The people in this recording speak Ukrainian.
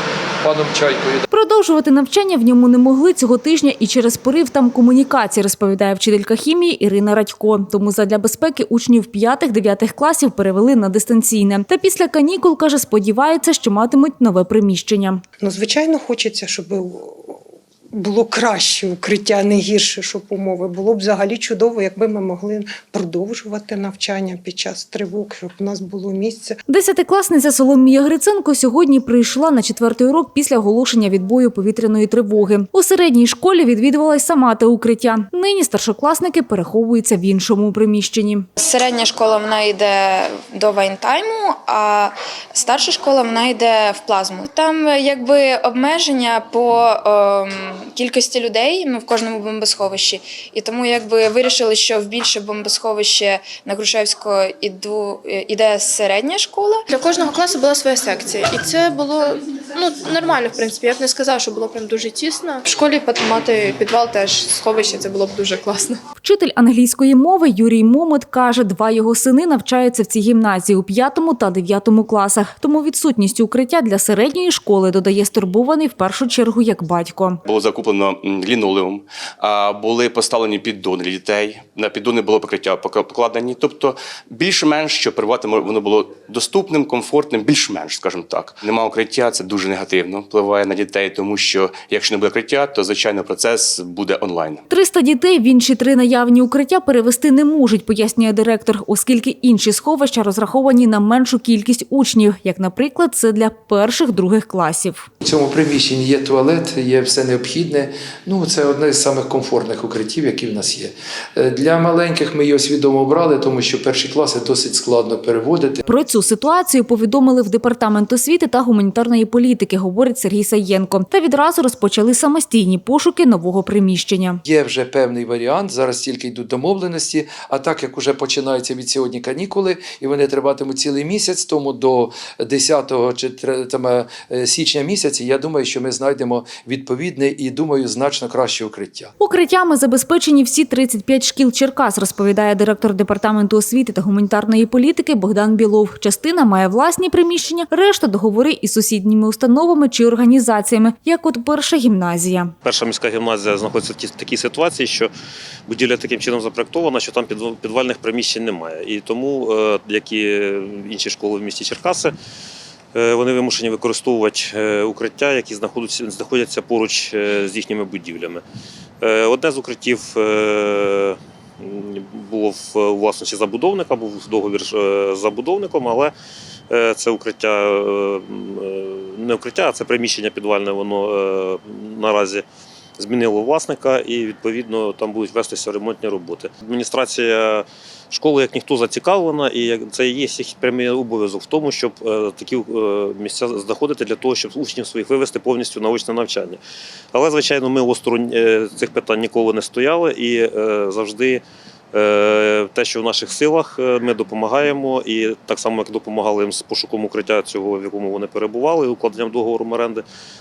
паном Чайкою. Продовжувати навчання в ньому не могли цього тижня і через порив там комунікації, розповідає вчителька хімії Ірина Радько. Тому задля безпеки учнів 5-9 класів перевели на дистанційне. Та після канікул, каже, сподівається, що матимуть нове приміщення. Ну, звичайно, хочеться, щоб було краще укриття, не гірше, щоб умови. Було б взагалі чудово, якби ми могли продовжувати навчання під час тривог, щоб у нас було місце. Десятикласниця Соломія Гриценко сьогодні прийшла на четвертий урок після оголошення відбою повітряної тривоги. У середній школі відвідувала й сама те укриття. Нині старшокласники переховуються в іншому приміщенні. Середня школа вона йде до вайнтайму, а старша школа вона йде в плазму. Там якби обмеження по ем, кількості людей ну, в кожному бомбосховищі. І тому якби вирішили, що в більше бомбосховище на Грушевського іду, е, іде середня школа. Для кожного класу була своя секція, і це було ну нормально, в принципі. Я б не сказала, що було прям дуже тісно. В школі мати підвал теж сховище, це було б дуже класно. Вчитель англійської мови Юрій Момот каже, два його сини навчаються в цій гімназії у п'ятому та дев'ятому класах. Тому відсутність укриття для середньої школи додає стурбований в першу чергу як батько. Було закуплено лінолеум, а, були поставлені піддони для дітей. На піддони було покриття покладені. Тобто, більш-менш, що прибувати воно було доступним, комфортним, більш-менш, скажімо так. Нема укриття, це дуже негативно впливає на дітей, тому що якщо не буде укриття, то звичайно процес буде онлайн. 300 дітей в інші три наявні укриття перевести не можуть, пояснює директор, оскільки інші сховища розраховані на меншу кількість учнів, як, наприклад, це для перших других класів. У цьому приміщенні є туалет, є все необхідне. Ну, це одне з самих комфортних укриттів, які в нас є. Е, Для маленьких ми його свідомо обрали, тому що перші класи досить складно переводити. Про цю ситуацію повідомили в департамент освіти та гуманітарної політики, говорить Сергій Саєнко. Та відразу розпочали самостійні пошуки нового приміщення. Є вже певний варіант. Зараз тільки йдуть домовленості. А так як уже починаються від сьогодні канікули, і вони триватимуть цілий місяць, тому до 10 чи тре- там, е, січня місяці, я думаю, що ми знайдемо відповідне і думаю, значно краще укриття. Укриттями забезпечені всі 35 шкіл Черкас, розповідає директор департаменту освіти та гуманітарної політики Богдан Білов. Частина має власні приміщення, решта договори із сусідніми установами чи організаціями, як от перша гімназія. Перша міська гімназія знаходиться в такій ситуації, що будівля таким чином запроектована, що там підвальних приміщень немає. І тому, е, як і інші школи в місті Черкаси, е, вони вимушені використовувати е, укриття, які знаходяться, поруч з їхніми будівлями. Одне з укриттів було в власності забудовника, був договір з забудовником, але це укриття не укриття, а це приміщення підвальне, воно е, наразі змінило власника, і відповідно там будуть вестися ремонтні роботи. Адміністрація школи, як ніхто зацікавлена, і це є їх прямий обов'язок в тому, щоб е, такі е, місця знаходити для того, щоб учнів своїх вивести повністю на очне навчання. Але, звичайно, ми осторонь цих питань ніколи не стояли і завжди. Е, Те, що в наших силах, е, ми допомагаємо, і так само, як допомагали їм з пошуком укриття цього, в якому вони перебували, укладенням договору оренди.